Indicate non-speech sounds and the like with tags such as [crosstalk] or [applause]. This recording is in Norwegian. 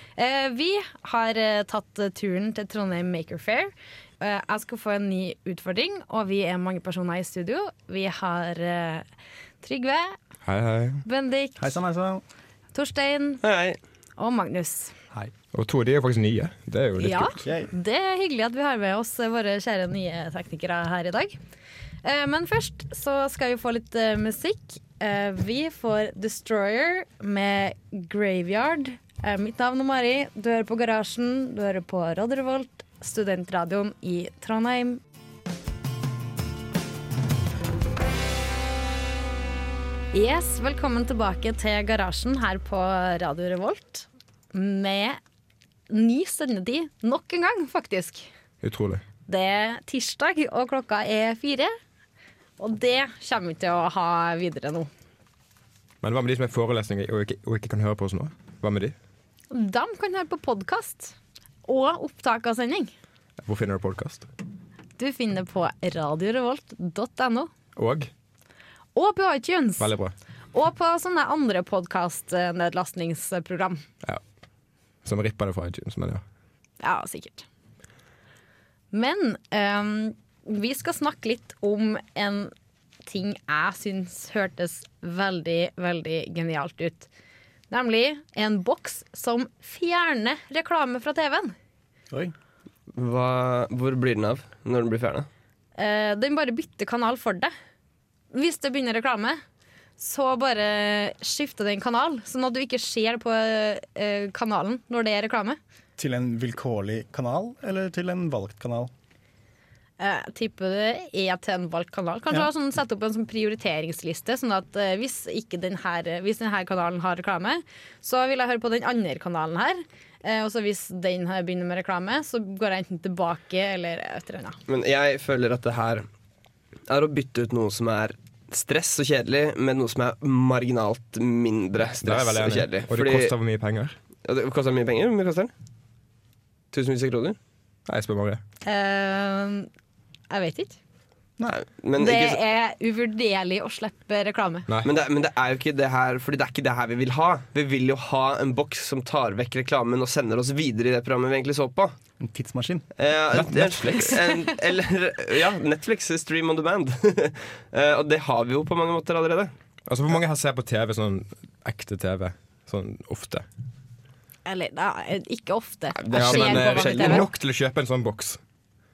Eh, Vi har eh, tatt turen til Trondheim Maker Fair. Eh, Jeg skal få en ny utfordring, og vi er mange personer i studio. Vi har eh, Trygve, Hei, hei. Bendik, Hei sann, hei sann. Torstein Hei. og Magnus. Hei. Og to av de er faktisk nye. Det er jo litt Ja, kult. det er hyggelig at vi har med oss våre kjære nye teknikere her i dag. Eh, Men først så skal vi få litt eh, musikk. Eh, Vi får Destroyer med Graveyard. Eh, Mitt navn er Mari. Du hører på Garasjen. Du hører på Radio Revolt, studentradioen i Trondheim. Yes, velkommen tilbake til Garasjen her på Radio Revolt med ny sendetid nok en gang, faktisk. Utrolig. Det er tirsdag, og klokka er fire. Og det kommer vi til å ha videre nå. Men hva med de som er forelesninger og ikke, og ikke kan høre på oss nå? Hva med de? De kan høre på podkast og opptak av sending. Hvor finner du podkast? Du finner det på radiorevolt.no. Og Og på iTunes. Veldig bra. Og på sånne andre podkastnedlastningsprogram. Ja. Som ripper det fra iTunes, men ja. Ja, sikkert. Men ehm, vi skal snakke litt om en ting jeg syns hørtes veldig, veldig genialt ut. Nemlig en boks som fjerner reklame fra TV-en. Oi. Hva, hvor blir den av når den blir fjerna? Eh, den bare bytter kanal for deg. Hvis det begynner reklame, så bare skifter den kanal, sånn at du ikke ser på eh, kanalen når det er reklame. Til en vilkårlig kanal, eller til en valgt kanal? Eh, Jeg tipper det er til en valgt kanal. Kanskje Ja. ha sånn, sette opp en sånn prioriteringsliste. Sånn at eh, hvis, ikke den her, eh, hvis denne kanalen har reklame, så vil jeg høre på den andre kanalen her. Eh, og så hvis den her begynner med reklame, så går jeg enten tilbake eller et eller annet. Men jeg føler at det her er å bytte ut noe som er stress og kjedelig, med noe som er marginalt mindre Det er jeg stress veldig og enig i. kjedelig. Og det koster hvor mye penger? Ja, det koster mye penger. Hvor mye koster den? Tusenvis av kroner? Nei, jeg spør Marie. Eh, jeg vet ikke. Nei. Men, Det ikke, er uvurderlig å slippe reklame. Nei. så- men, det, men det er jo ikke det her Fordi det er ikke det her vi vil ha. Vi vil jo ha en boks som tar vekk reklamen og sender oss videre i det programmet vi egentlig så på. En tidsmaskin. Eh, en- Netflix. [laughs] En, eller, ja, Netflix. Stream on demand. [laughs] Eh, og det har vi jo på mange måter allerede. Altså, Hvor mange her ser på TV sånn ekte TV? Sånn ofte. Eller nei, ikke ofte. det er Jeg ser sjelden, på eh, vanlig sjelden. TV. nok til å kjøpe en sånn boks.